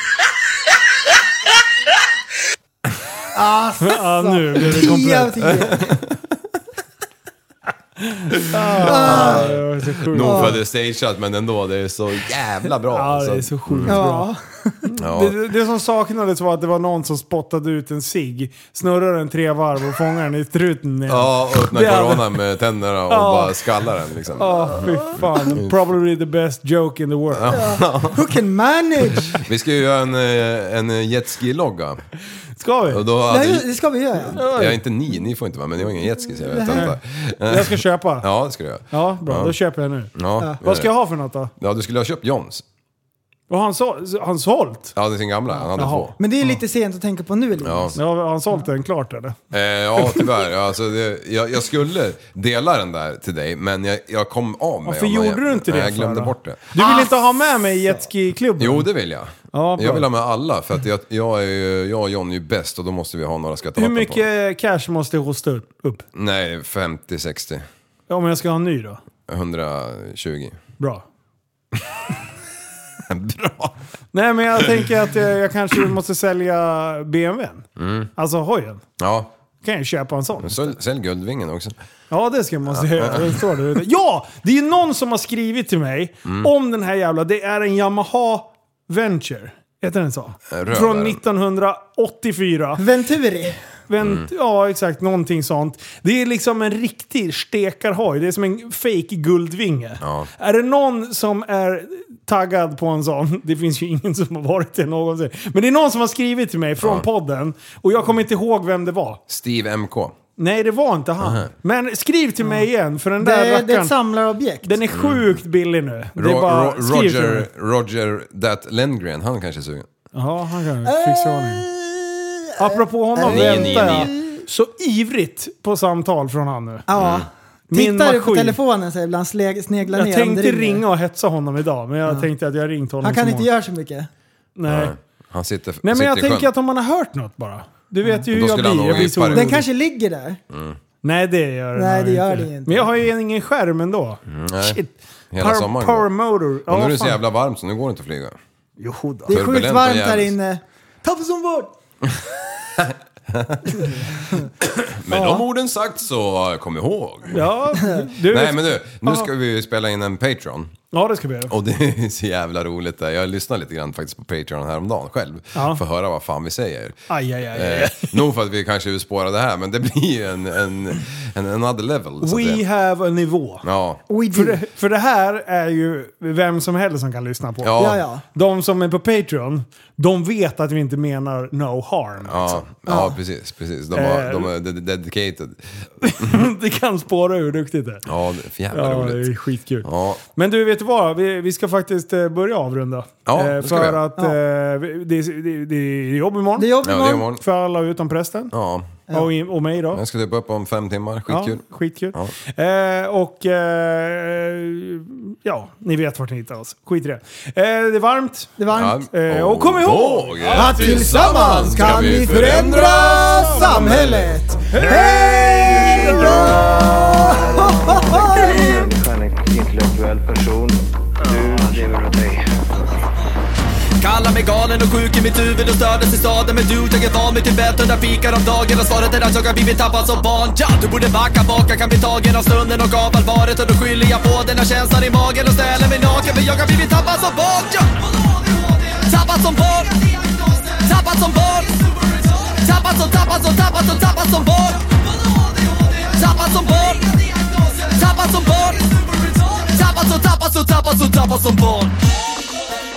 Asså! Ja, nu blev det komplett. Tio av tio. Ah, det var så sjukt. Nog för att det är stageat men ändå, det är så jävla bra. alltså. Ja, det är så sjukt bra. Ja. Det, det som saknades var att det var någon som spottade ut en cigg, snurrade den tre varv och fångade den i struten igen. Ja, och öppna Det hade- corona med tänderna och Ja. bara skallar den liksom. Ja, Ah, fy fan. Probably the best joke in the world. Who can manage? Vi ska ju göra en, eh, en jetski-logga. Ska vi? Och då hade, Nej, det ska vi göra. Ja, inte ni, ni får inte vara med, ni har ingen jetski så jag vet Nej. inte. Jag ska köpa. Ja, det ska du göra. Ja, bra. Ja. Då köper jag nu. Ja. Vad ska jag ha för något då? Ja, du skulle ha köpt Johns. Vad har han, så, har han sålt? Ja, det är sin gamla, han hade två. Men det är lite sent att tänka på nu. Linus. Ja. Ja, har han sålt den klart eller? Eh, ja, tyvärr. Ja, Alltså, det, jag, jag skulle dela den där till dig, men jag, jag kom av mig. Varför av någon gjorde jävla- du inte det Nej, Jag för glömde då? bort det. Du vill inte ha med mig i jetski-klubben? Ah, Jo, det vill jag. Ja, bra. jag vill ha med alla, för att jag, jag, är, ju- jag och John är ju bäst och då måste vi ha några Hur skatterabatter på. mycket cash måste jag hosta upp? Nej, 50-60. Om jag ska ha en ny då? 120. Bra. Bra! Nej, men jag tänker att eh, jag, jag kanske måste sälja BMWn. Mm. Alltså hojen. Ja, kan jag ju köpa en sån. men sälj, sälj Guldvingen också. Ja, det ska man måste Ja. göra. Det står där ute. Ja, det är ju någon som har skrivit till mig Mm. om den här jävla... Det är en Yamaha Venture. Heter den så? Röd är Från den. 1984. Venturi. Vent, Mm. Ja, exakt. Någonting sånt. Det är liksom en riktig stekarhoj. Det är som en fake guldvinge. Ja. Är det någon som är taggad på en sån? Det finns ju ingen som har varit det någonsin. Men det är någon som har skrivit till mig från Ja. podden och jag kommer inte ihåg vem det var. Steve MK. Nej, det var inte han. Aha. Men skriv till mig igen, för den Det, där är- det är ett rackaren... samlarobjekt. Den är sjukt billig nu. Det Mm. Ro, är bara... Ro, skriv till Roger, mig. Roger That Lendgren, han kanske är sugen. Ja, han kan fixa i ordning. Apropå honom Nio, nio, väntar jag så ivrigt på samtal från han nu. Ja. Mm. Min Tittar du på maskin. telefonen så här ibland sle- sneglar Jag ner om det tänkte ringer. ringa och hetsa honom idag, men jag Ja. tänkte att jag ringt honom Han kan så inte många- göra så mycket. Nej. Han sitter, Nej, men sitter jag i tänker sjön. Mm. att om man har hört något bara. Du vet ju hur Då jag skulle han blir. nog Jag blir så vippa det. orolig. Den kanske ligger där. Mm. Nej, det gör den Nej, nog det gör inte. den ju inte. Men jag har ju ingen skärm ändå. Nej. Shit. Hela Power- sommaren power går. motor. Och nu är det så fan. jävla varmt så nu går det inte att flyga. Jo, då. Det är sjukt Turbulent och varmt jävligt. här inne. Ta för som vård! Med Ja. de orden sagt så kom ihåg. Ja, Nej men du, nu ska Ja. vi ju spela in en Patreon. Ja, det ska vi göra. Och det är så jävla roligt där. Jag lyssnade lite grann faktiskt på Patreon häromdagen själv. Ja. För att höra vad fan vi säger. Aj, aj, aj. aj. Eh, nog för att vi kanske vill spåra det här men det blir ju en, en, en another level. så att We det- have a nivå. Ja. För det, för det här är ju vem som helst som kan lyssna på. Ja. Ja, ja. De som är på Patreon, de vet att vi inte menar no harm. Ja, ja, precis. precis. De, har, de är ded- dedicated. det kan spåra ur duktigt det är. Ja, det är för jävla Ja, roligt. det är skitkul. Ja, Men du, vet du vad? Vi, vi ska faktiskt eh, börja avrunda. Ja, Eh, det ska för vi. att eh, vi- det, är- det, det är jobb imorgon. Det är jobb Ja, det är imorgon. imorgon. För alla utom prästen. ja. Och, i- och mig då. Jag ska typ upp om fem timmar, skitkul. Ja, skitkul. Ja. Eh, och eh, ja, ni vet vart ni hittar oss. Skit i det. Eh, det är varmt. Det är varmt. Eh, och kom ihåg! Att tillsammans kan vi förändra samhället! Hej då! Människan är en intellektuell person. Du lever av dig. Kallar mig galen och sjuk i mitt huvud och stördes i staden Men du, jag är van vid Tibet under fikar om dagen Och svaret är att jag har blivit tappad som barn ja, Du borde backa bak, jag kan bli tagen av stunden och av allvaret Och då skyller jag på den här känslan i magen och ställer mig naken För jag har blivit tappad som barn ja. Tappad som barn Tappad som barn Tappad som, tappad som, tappad som, tappad som barn Tappad som barn Tappad som barn Tappad som, tappad som, tappad som, tappad som barn